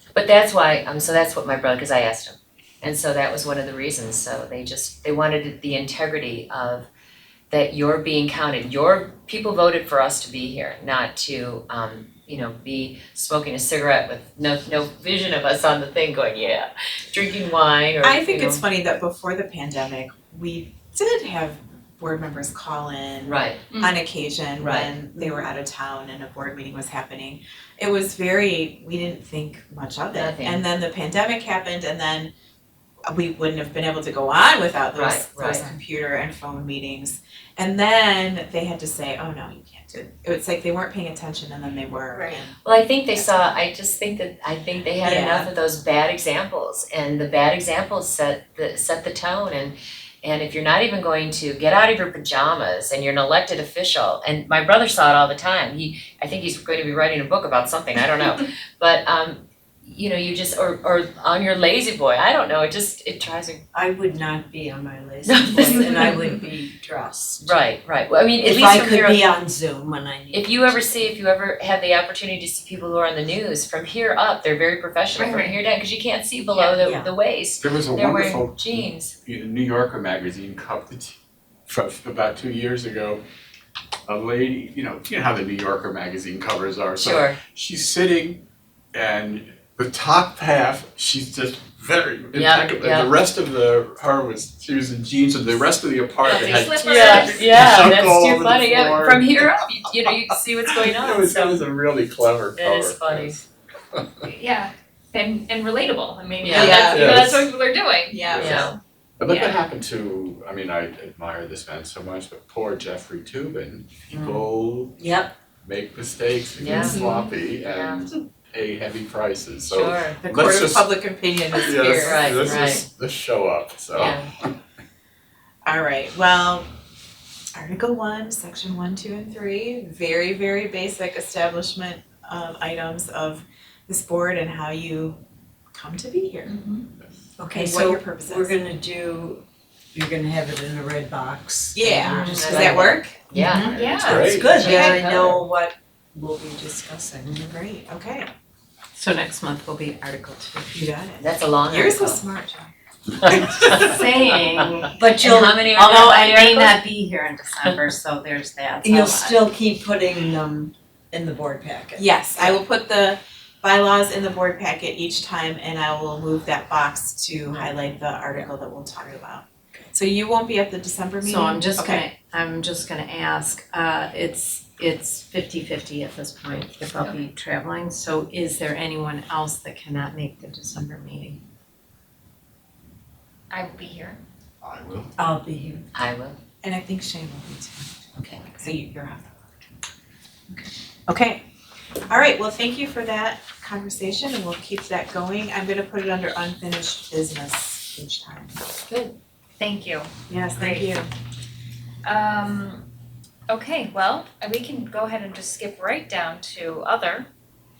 but that's why, um, so that's what my brother, cause I asked him. And so that was one of the reasons, so they just, they wanted the integrity of that you're being counted, your, people voted for us to be here, not to, um, you know, be smoking a cigarette with no, no vision of us on the thing going, yeah, drinking wine or, I think you know. it's funny that before the pandemic, we did have board members call in Right, on occasion Mm-hmm. Right. when they were out of town and a board meeting was happening. It was very, we didn't think much of it. Nothing. And then the pandemic happened and then we wouldn't have been able to go on without those Right, right. those computer and phone meetings. And then they had to say, oh no, you can't do it. It's like they weren't paying attention and then they were. Right. and- well, I think they saw, I just think that, I think they had Yeah. enough of those bad examples, and the bad examples set the, set the tone, and and if you're not even going to get out of your pajamas and you're an elected official, and my brother saw it all the time, he, I think he's going to be writing a book about something, I don't know, but um, you know, you just, or or on your lazy boy, I don't know, it just, it drives me, I would not be on my list, No, this is- and I would be dressed. right, right, well, I mean, at If least I from here could be on Zoom when I need. if you ever see, if you ever have the opportunity to see people who are on the news, from here up, they're very professional, Right, from right. here down, cause you can't see below Yeah. the, the waist. There was a They're wonderful wearing jeans, you know, New Yorker magazine covered from about two years ago. A lady, you know, you know how the New Yorker magazine covers are, so sure, She's sitting and the top half, she's just very Yeah, impeccable. yeah. And the rest of the her was she was in jeans and the rest of the apartment Yeah, had slippers. yeah, yeah, junk that's all too over the funny, yeah, floor. from here up, you, you know, you can see what's going It on, was, it so, was a really clever That is cover, funny. yes. yeah, and, and relatable, I mean, Yeah. that's, Yeah. that's what people are doing, Yeah. Yeah. yeah, But look Yeah. what happened to I mean, I admire this man so much, but poor Jeffrey Tubin. People Yep, make mistakes and Mm. Yeah. Mm-hmm. get sloppy and pay heavy prices. So sure, The Let's court of just- public opinion is here. yes, Right, this right. is the show up. So yeah, All right, well, Article one, section one, two, and three, very, very basic establishment of items of this board and how you come to be here Mm-hmm. okay, and what your so purpose is. we're gonna do, you're gonna have it in a red box. and Yeah, we're does just that gonna- work? yeah, Mm-hmm. it's Yeah. great. It's good, Yeah. then I know what we'll be discussing. Great, okay, So next month will be Article Two. you got it. that's a long You're so article. smart, John. Saying, But And you'll, how many are there? although I How many may not articles? be here in December, so there's that. you'll still keep putting them in the board packet. Yes, I will put the bylaws in the board packet each time and I will move that box to highlight the article that we'll talk about. So you won't be at the December meeting? So I'm just Okay. gonna, I'm just gonna ask, uh, it's, it's fifty-fifty at this point, if I'll be traveling, so is there anyone else that cannot make the December meeting? I will be here. I will. I'll be here. I will, And I think Shane will be too. okay, So you, you're off the hook. Okay. All right, well, thank you for that conversation and we'll keep that going. I'm gonna put it under unfinished business each time. Thank you. Yes, thank Great. you. Um, okay, well, we can go ahead and just skip right down to other.